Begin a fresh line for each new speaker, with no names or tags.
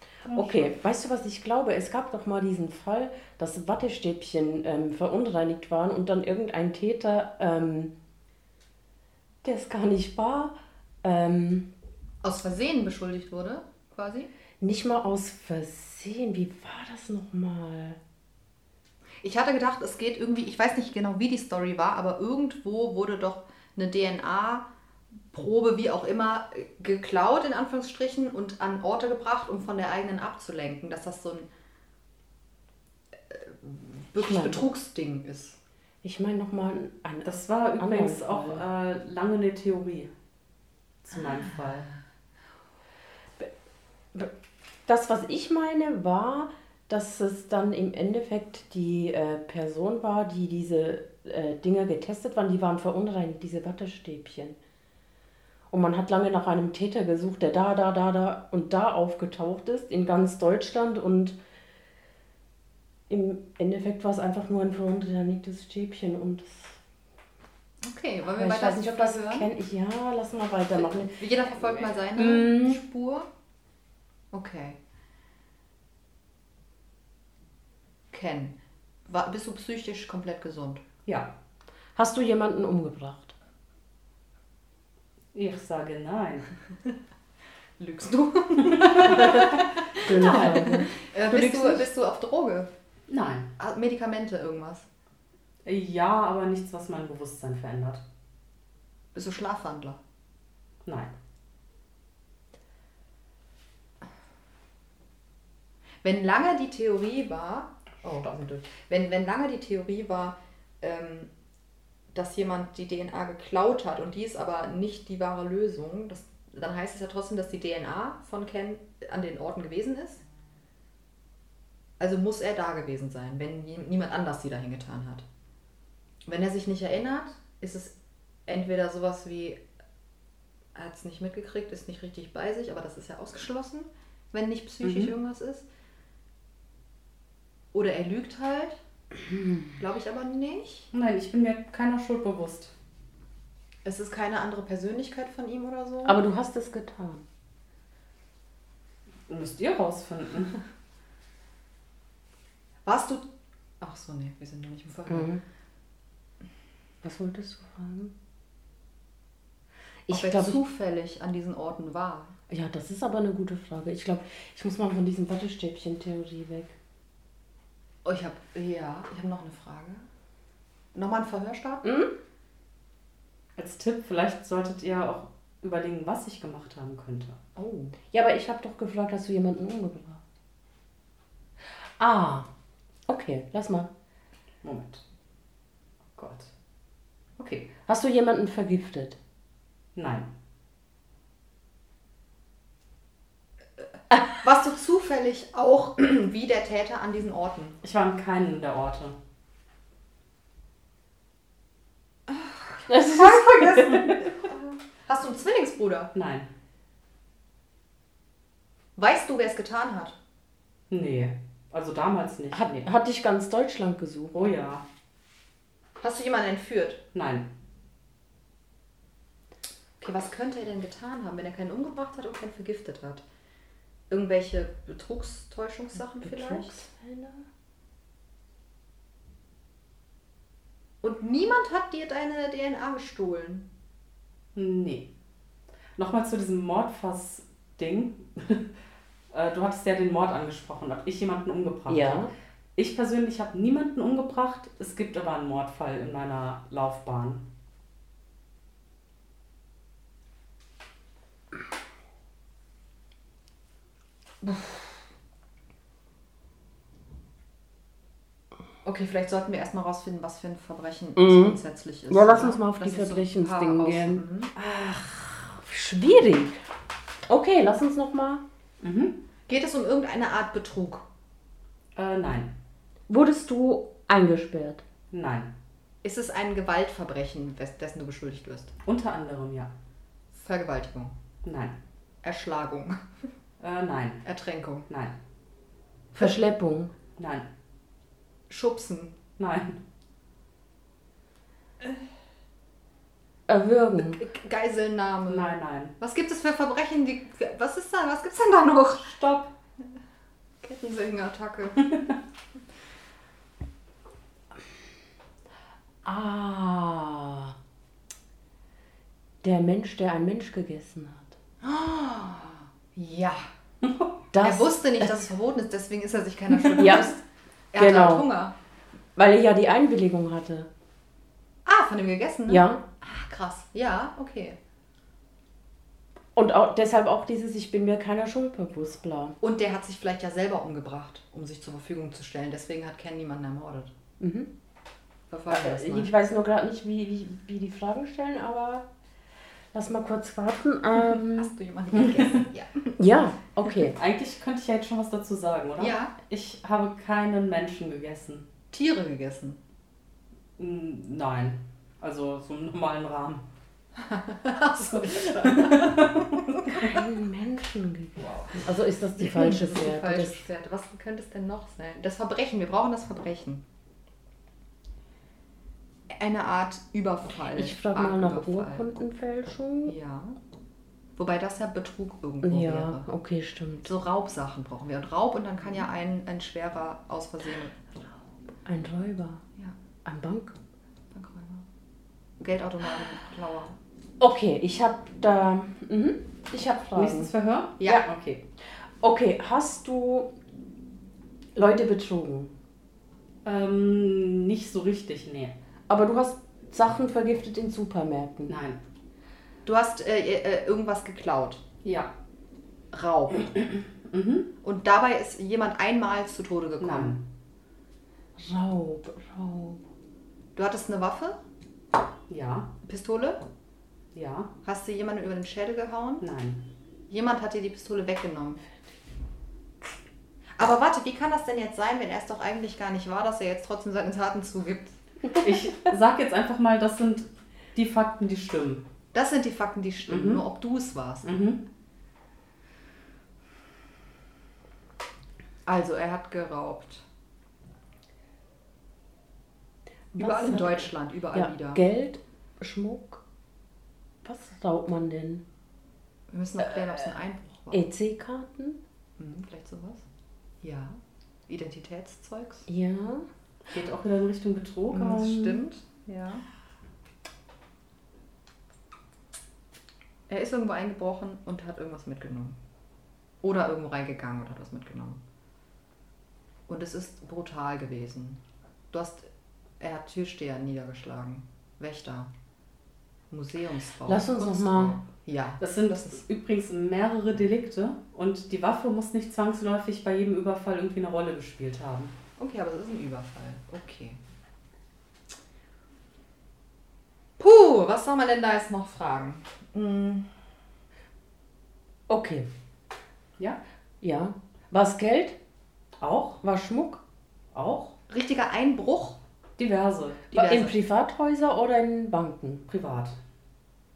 Okay, weißt du was ich glaube? Es gab doch mal diesen Fall, dass Wattestäbchen ähm, verunreinigt waren und dann irgendein Täter, ähm, der es gar nicht war, ähm,
Aus Versehen beschuldigt wurde, quasi.
nicht mal aus Versehen. Wie war das nochmal?
Ich hatte gedacht, es geht irgendwie, ich weiß nicht genau, wie die Story war, aber irgendwo wurde doch eine DNA-Probe, wie auch immer, äh, geklaut, in Anführungsstrichen, und an Orte gebracht, um von der eigenen abzulenken, dass das so ein äh, wirklich
Schlau.
Betrugsding ist.
Ich meine nochmal an.
Das war übrigens
Anderen
auch äh, lange eine Theorie zu meinem Fall.
Das, was ich meine, war, dass es dann im Endeffekt die äh, Person war, die diese äh, Dinger getestet waren, die waren verunreinigt, diese Wattestäbchen. Und man hat lange nach einem Täter gesucht, der da, da, da, da und da aufgetaucht ist, in ganz Deutschland. Und im Endeffekt war es einfach nur ein verunreinigtes Stäbchen. Und
Okay, wollen
Aber
wir
ich
weiter
weiß nicht, ob das
hören?
kenne ich. Ja, lass mal weitermachen.
Jeder verfolgt mal seine
Mm.
Spur. Okay. Ken, wa- bist du psychisch komplett gesund?
Ja,
Hast du jemanden umgebracht?
ich sage nein.
Lügst du?
Genau.
Schöne Frage.
Äh,
Du
bist,
lügst
du
nicht.
bist du auf Droge?
Nein.
Ah, Medikamente, irgendwas?
Ja, aber nichts, was mein Bewusstsein verändert.
Bist du Schlafwandler?
Nein.
Wenn lange die Theorie war, oh, da sind wir durch. wenn, wenn lange die Theorie war, ähm, dass jemand die DNA geklaut hat und die ist aber nicht die wahre Lösung, das, dann heißt es ja trotzdem, dass die DNA von Ken an den Orten gewesen ist. Also muss er da gewesen sein, wenn nie- niemand anders sie dahin getan hat. Wenn er sich nicht erinnert, ist es entweder sowas wie hat es nicht mitgekriegt, ist nicht richtig bei sich, aber das ist ja ausgeschlossen, wenn nicht psychisch
Mhm.
irgendwas ist. Oder er lügt halt, glaube ich aber nicht.
Nein, ich bin mir keiner Schuld bewusst.
Es ist keine andere Persönlichkeit von ihm oder so.
Aber du hast es getan.
Müsst ihr rausfinden.
Warst du. Ach so, nee, wir sind noch nicht im Verhör.
Mhm. Äh, Was wolltest du fragen?
Ich
Ich
Ob er
glaube,
zufällig an diesen Orten war.
ja, das ist aber eine gute Frage. Ich glaube, ich muss mal von diesem Wattestäbchen-Theorie weg.
Oh, ich habe. Ja, ich habe noch eine Frage. Nochmal ein Verhör starten?
Als Tipp, vielleicht solltet ihr auch überlegen, was ich gemacht haben könnte.
Oh.
Ja, aber ich habe doch gefragt, hast du jemanden umgebracht? Ah, okay, lass mal.
Moment. Oh Gott. Okay.
Hast du jemanden vergiftet?
Nein.
Warst du zufällig auch wie der Täter an diesen Orten?
Ich war an keinen der Orte.
Das ist
vergessen. Hast du einen Zwillingsbruder?
Nein.
Weißt du, wer es getan hat?
Nee. Also damals nicht.
Hat,
nee.
hat dich ganz Deutschland gesucht.
Oh ja.
Hast du jemanden entführt?
Nein.
Okay, was könnte er denn getan haben, wenn er keinen umgebracht hat und keinen vergiftet hat? Irgendwelche Betrugstäuschungssachen vielleicht?
Betrugsfälle?
Und niemand hat dir deine DNA gestohlen.
Nee. Nochmal zu diesem Mordfass-Ding. Äh, du hattest ja den Mord angesprochen, ob ich jemanden umgebracht
Ja.
habe. Ich persönlich habe niemanden umgebracht. Es gibt aber einen Mordfall in meiner Laufbahn.
Okay, vielleicht sollten wir erstmal rausfinden, was für ein Verbrechen
Mhm.
es grundsätzlich ist.
Ja, lass
oder?
uns mal auf
Dass
die
wir so ein paar
Verbrechensdinge
aus-
gehen.
Mhm.
Schwierig. Okay, lass uns noch mal.
Mhm.
Geht es um irgendeine Art Betrug?
Äh, nein.
Wurdest du eingesperrt?
Nein.
Ist es ein Gewaltverbrechen, wes- dessen du beschuldigt wirst?
Unter anderem ja.
Vergewaltigung,
Nein.
Erschlagung,
Äh, nein.
Ertränkung,
Nein.
Verschleppung?
Nein.
Schubsen,
Nein.
Erwürgen?
Ge- Geiselnahme.
Nein, nein.
Was gibt es für Verbrechen, die. Was ist da? Was gibt's denn da noch?
Stopp.
Kettensägenattacke.
Ah. Der Mensch, der ein Mensch gegessen hat.
ja.
Das,
Er wusste nicht, dass es verboten ist, deswegen ist er sich keiner schuld
Ja.
bewusst. Er hatte
Genau.
halt Hunger.
Weil ich ja die Einwilligung hatte.
Ah, von dem gegessen, ne?
Ja.
Ah, krass. Ja, okay.
Und auch, deshalb auch dieses Ich bin mir keiner Schuld bewusst, bla.
Und der hat sich vielleicht ja selber umgebracht, um sich zur Verfügung zu stellen. Deswegen hat Ken niemanden ermordet.
Mhm.
Verfolgen wir das
Äh, Ich
mal.
weiß nur gerade nicht, wie, wie, wie die Fragen stellen, aber lass mal kurz warten. Ähm,
Hast du jemanden gegessen? ja.
ja, okay.
Eigentlich könnte ich ja jetzt schon was dazu sagen, oder?
Ja.
Ich habe keinen Menschen gegessen.
Tiere gegessen.
Mm, Nein. Also so im normalen Rahmen.
Achso.
Einen Menschen gegessen. Also ist das die falsche Fährte?
Falsches
Das-
Pferd. Was könnte es denn noch sein? Das Verbrechen. Wir brauchen das Verbrechen. Eine Art Überfall.
Ich frage mal nach
Artüberfall.
Urkundenfälschung.
Ja. Wobei das ja Betrug irgendwo
Ja,
wäre.
okay, stimmt.
So Raubsachen brauchen wir. Und Raub und dann kann ja ein, ein schwerer aus Versehen.
Ein Räuber.
Ja,
Ein Bank.
Bankräuber. Geldautomatenklauer.
Okay, ich habe da. Mhm, ich habe Fragen.
Nächstes Verhör?
Ja.
Okay.
Okay, hast du Leute betrogen?
Ähm, nicht so richtig, nee.
Aber du hast Sachen vergiftet in Supermärkten.
Nein.
Du hast äh, äh, irgendwas geklaut.
Ja.
Raub.
Mhm.
Und dabei ist jemand einmal zu Tode gekommen.
Nein.
Raub, Raub.
Du hattest eine Waffe,
Ja.
Pistole,
Ja.
hast dir jemanden über den Schädel gehauen.
Nein.
Jemand hat dir die Pistole weggenommen. Aber warte, wie kann das denn jetzt sein, wenn er es doch eigentlich gar nicht war, dass er jetzt trotzdem seine Taten zugibt?
Ich sag jetzt einfach mal, das sind die Fakten, die stimmen.
Das sind die Fakten, die stimmen.
Mhm.
Nur ob du es warst.
Mhm.
Also, er hat geraubt. Überall in
hat-
Deutschland, überall
Ja,
wieder.
Geld, Schmuck. Was raubt man denn? E
Wir müssen noch klären, ob es
Äh,
ein Einbruch war.
EC-Karten?
Hm, vielleicht sowas? Ja. Identitätszeugs?
Ja.
Geht auch wieder in Richtung Betrug.
Hm, Das
ähm,
stimmt. Ja. Er ist irgendwo eingebrochen und hat irgendwas mitgenommen. Oder irgendwo reingegangen und hat was mitgenommen. Und es ist brutal gewesen. Du hast, er hat Türsteher niedergeschlagen. Wächter. Museumsbau.
Lass uns noch mal-
Ja.
Das sind
Das ist-
übrigens mehrere Delikte und die Waffe muss nicht zwangsläufig bei jedem Überfall irgendwie eine Rolle gespielt haben.
Okay, aber es ist ein Überfall. Okay. Puh, was soll man denn da jetzt noch fragen? Hm,
Okay.
Ja,
Ja. War es Geld?
auch,
War Schmuck?
auch
Richtiger Einbruch?
diverse,
War in
Diverse.
Privathäuser oder in Banken?
privat.